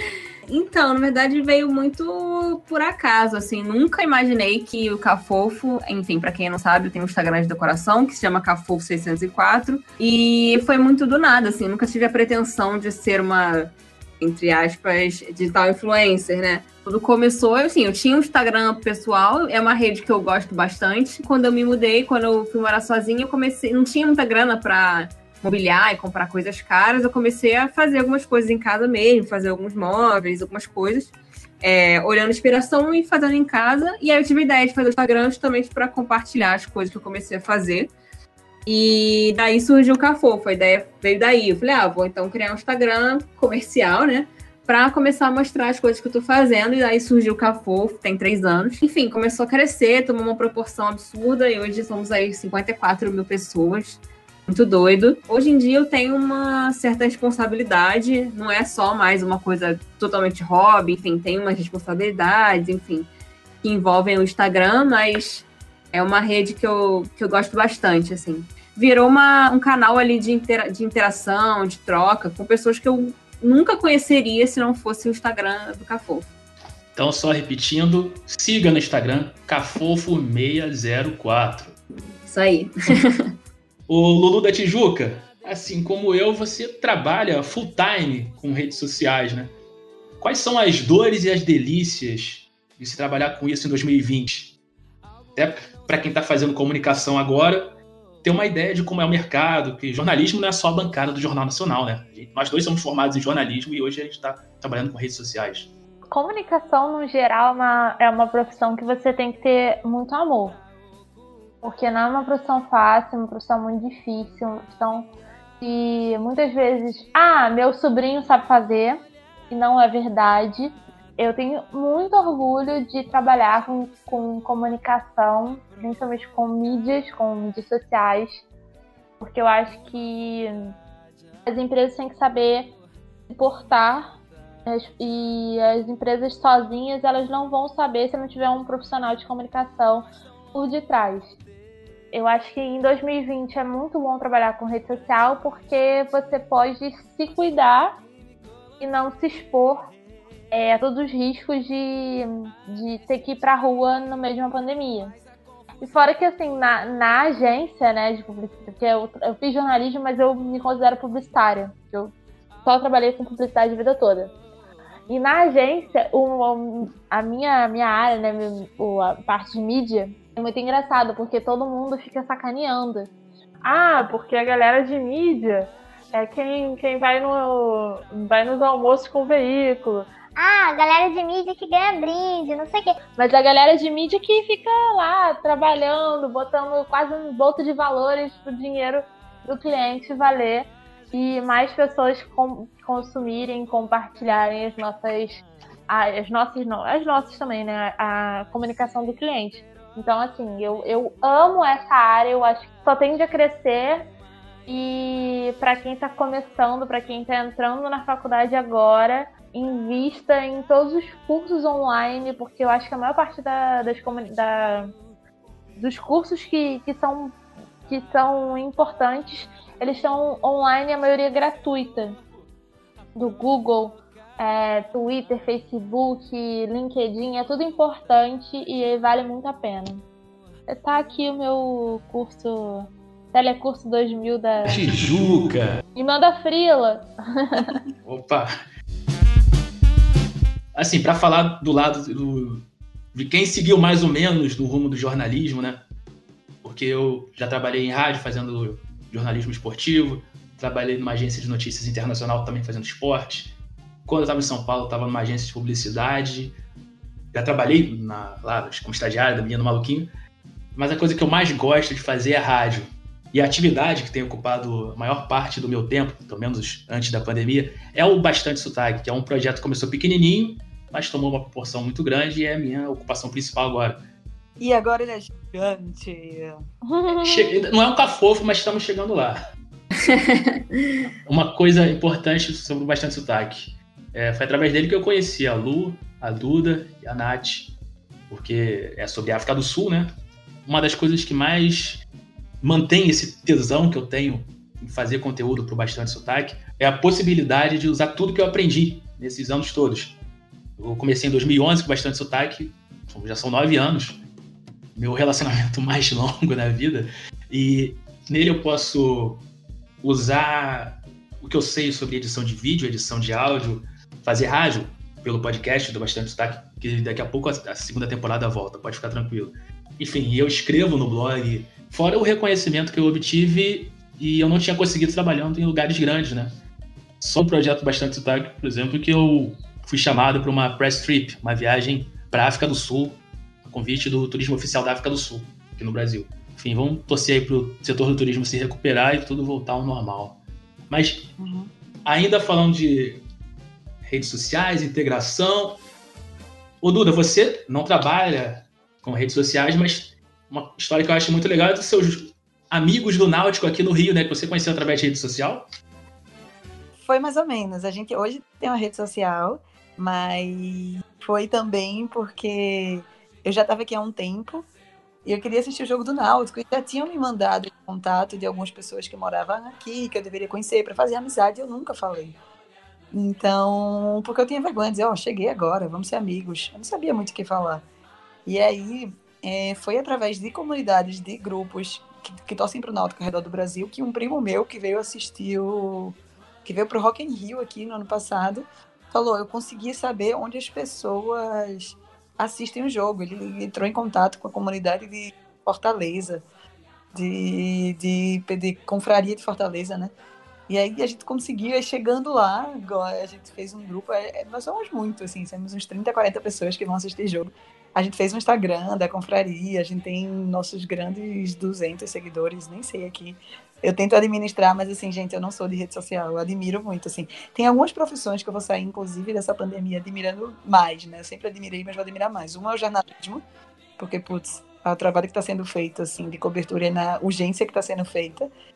Então, na verdade, veio muito por acaso, assim, nunca imaginei que o Cafofo, enfim, para quem não sabe, tem um Instagram de decoração que se chama Cafofo604, e foi muito do nada, assim, nunca tive a pretensão de ser uma, entre aspas, digital influencer, né? Tudo começou, assim, eu tinha um Instagram pessoal, é uma rede que eu gosto bastante. Quando eu me mudei, quando eu fui morar sozinha, eu comecei, não tinha muita grana pra mobiliar e comprar coisas caras, eu comecei a fazer algumas coisas em casa mesmo, fazer alguns móveis, algumas coisas, é, olhando inspiração e fazendo em casa. E aí eu tive a ideia de fazer o Instagram justamente para compartilhar as coisas que eu comecei a fazer. E daí surgiu o Cafofo, a ideia veio daí. Eu falei, ah, vou então criar um Instagram comercial, né? Pra começar a mostrar as coisas que eu tô fazendo. E daí surgiu o Cafofo, tem três anos. Enfim, começou a crescer, tomou uma proporção absurda. E hoje somos aí 54 mil pessoas muito doido. Hoje em dia eu tenho uma certa responsabilidade, não é só mais uma coisa totalmente hobby, enfim, tem umas responsabilidades, enfim, que envolvem o Instagram, mas é uma rede que eu, que eu gosto bastante, assim. Virou uma, um canal ali de, intera de interação, de troca, com pessoas que eu nunca conheceria se não fosse o Instagram do Cafofo. Então, só repetindo, siga no Instagram, Cafofo604. Isso aí. O Lulu da Tijuca, assim como eu, você trabalha full time com redes sociais, né? Quais são as dores e as delícias de se trabalhar com isso em 2020? Até para quem está fazendo comunicação agora, ter uma ideia de como é o mercado, que jornalismo não é só a bancada do Jornal Nacional, né? Nós dois somos formados em jornalismo e hoje a gente está trabalhando com redes sociais. Comunicação, no geral, é uma, é uma profissão que você tem que ter muito amor porque não é uma profissão fácil, é uma profissão muito difícil. Então, e muitas vezes, ah, meu sobrinho sabe fazer, e não é verdade. Eu tenho muito orgulho de trabalhar com, com comunicação, principalmente com mídias, com mídias sociais, porque eu acho que as empresas têm que saber se portar e as empresas sozinhas elas não vão saber se não tiver um profissional de comunicação por detrás eu acho que em 2020 é muito bom trabalhar com rede social porque você pode se cuidar e não se expor é, a todos os riscos de, de ter que ir pra rua no meio de uma pandemia. E fora que, assim, na, na agência, né, de publicidade, porque eu, eu fiz jornalismo, mas eu me considero publicitária. Eu só trabalhei com publicidade a vida toda. E na agência, o, a minha, minha área, né, a parte de mídia, muito engraçado, porque todo mundo fica sacaneando. Ah, porque a galera de mídia é quem, quem vai, no, vai nos almoços com o veículo. Ah, galera de mídia que ganha brinde, não sei o quê. Mas a galera de mídia que fica lá trabalhando, botando quase um boto de valores pro dinheiro do cliente valer e mais pessoas com, consumirem, compartilharem as nossas, as nossas, as nossas também, né? A comunicação do cliente. Então, assim, eu, eu amo essa área, eu acho que só tende a crescer. E para quem está começando, para quem está entrando na faculdade agora, invista em todos os cursos online, porque eu acho que a maior parte da, das da, dos cursos que, que, são, que são importantes, eles estão online, a maioria gratuita. Do Google, é, Twitter, Facebook, LinkedIn, é tudo importante e vale muito a pena. Tá aqui o meu curso, Telecurso 2000 da Tijuca. E manda frila. Opa! assim, para falar do lado do, de quem seguiu mais ou menos no rumo do jornalismo, né? Porque eu já trabalhei em rádio fazendo jornalismo esportivo, trabalhei numa agência de notícias internacional também fazendo esporte. Quando eu estava em São Paulo, estava numa agência de publicidade. Já trabalhei na, lá como estagiário da Menina Maluquinho. Mas a coisa que eu mais gosto de fazer é rádio. E a atividade que tem ocupado a maior parte do meu tempo, pelo menos antes da pandemia, é o Bastante Sotaque, que é um projeto que começou pequenininho mas tomou uma proporção muito grande e é a minha ocupação principal agora. E agora ele é gigante. Não é um cafofo, mas estamos chegando lá. uma coisa importante sobre o Bastante Sotaque. É, foi através dele que eu conheci a Lu, a Duda e a Nath, porque é sobre a África do Sul, né? Uma das coisas que mais mantém esse tesão que eu tenho em fazer conteúdo para o Bastante Sotaque é a possibilidade de usar tudo que eu aprendi nesses anos todos. Eu comecei em 2011 com bastante sotaque, já são nove anos, meu relacionamento mais longo na vida, e nele eu posso usar o que eu sei sobre edição de vídeo, edição de áudio, fazer rádio pelo podcast do Bastante Sotaque, que daqui a pouco a segunda temporada volta, pode ficar tranquilo. Enfim, eu escrevo no blog, fora o reconhecimento que eu obtive e eu não tinha conseguido trabalhando em lugares grandes, né? Só um projeto Bastante Sotaque, por exemplo, que eu fui chamado para uma press trip, uma viagem para a África do Sul, a convite do Turismo Oficial da África do Sul, aqui no Brasil. Enfim, vamos torcer aí para o setor do turismo se recuperar e tudo voltar ao normal. Mas, uhum. ainda falando de redes sociais, integração. Ô Duda, você não trabalha com redes sociais, mas uma história que eu acho muito legal é dos seus amigos do Náutico aqui no Rio, né? Que você conheceu através de rede social. Foi mais ou menos. A gente hoje tem uma rede social mas foi também porque eu já estava aqui há um tempo e eu queria assistir o jogo do Náutico e já tinham me mandado contato de algumas pessoas que moravam aqui, que eu deveria conhecer para fazer amizade, e eu nunca falei. Então, porque eu tinha vergonha de dizer, ó, oh, cheguei agora, vamos ser amigos. Eu não sabia muito o que falar. E aí, é, foi através de comunidades, de grupos que, que torcem para o Náutico ao redor do Brasil, que um primo meu que veio assistir o... que veio para o Rock in Rio aqui no ano passado, falou, eu consegui saber onde as pessoas assistem o jogo. Ele entrou em contato com a comunidade de Fortaleza, de, de, de confraria de Fortaleza, né? E aí a gente conseguiu, aí chegando lá, a gente fez um grupo, é, é, nós somos muito, assim, temos uns 30, 40 pessoas que vão assistir jogo. A gente fez um Instagram da confraria, a gente tem nossos grandes 200 seguidores, nem sei aqui. Eu tento administrar, mas assim, gente, eu não sou de rede social, eu admiro muito, assim. Tem algumas profissões que eu vou sair, inclusive, dessa pandemia admirando mais, né? Eu sempre admirei, mas vou admirar mais. Uma é o jornalismo, porque, putz, é o trabalho que está sendo feito, assim, de cobertura e na urgência que está sendo feita.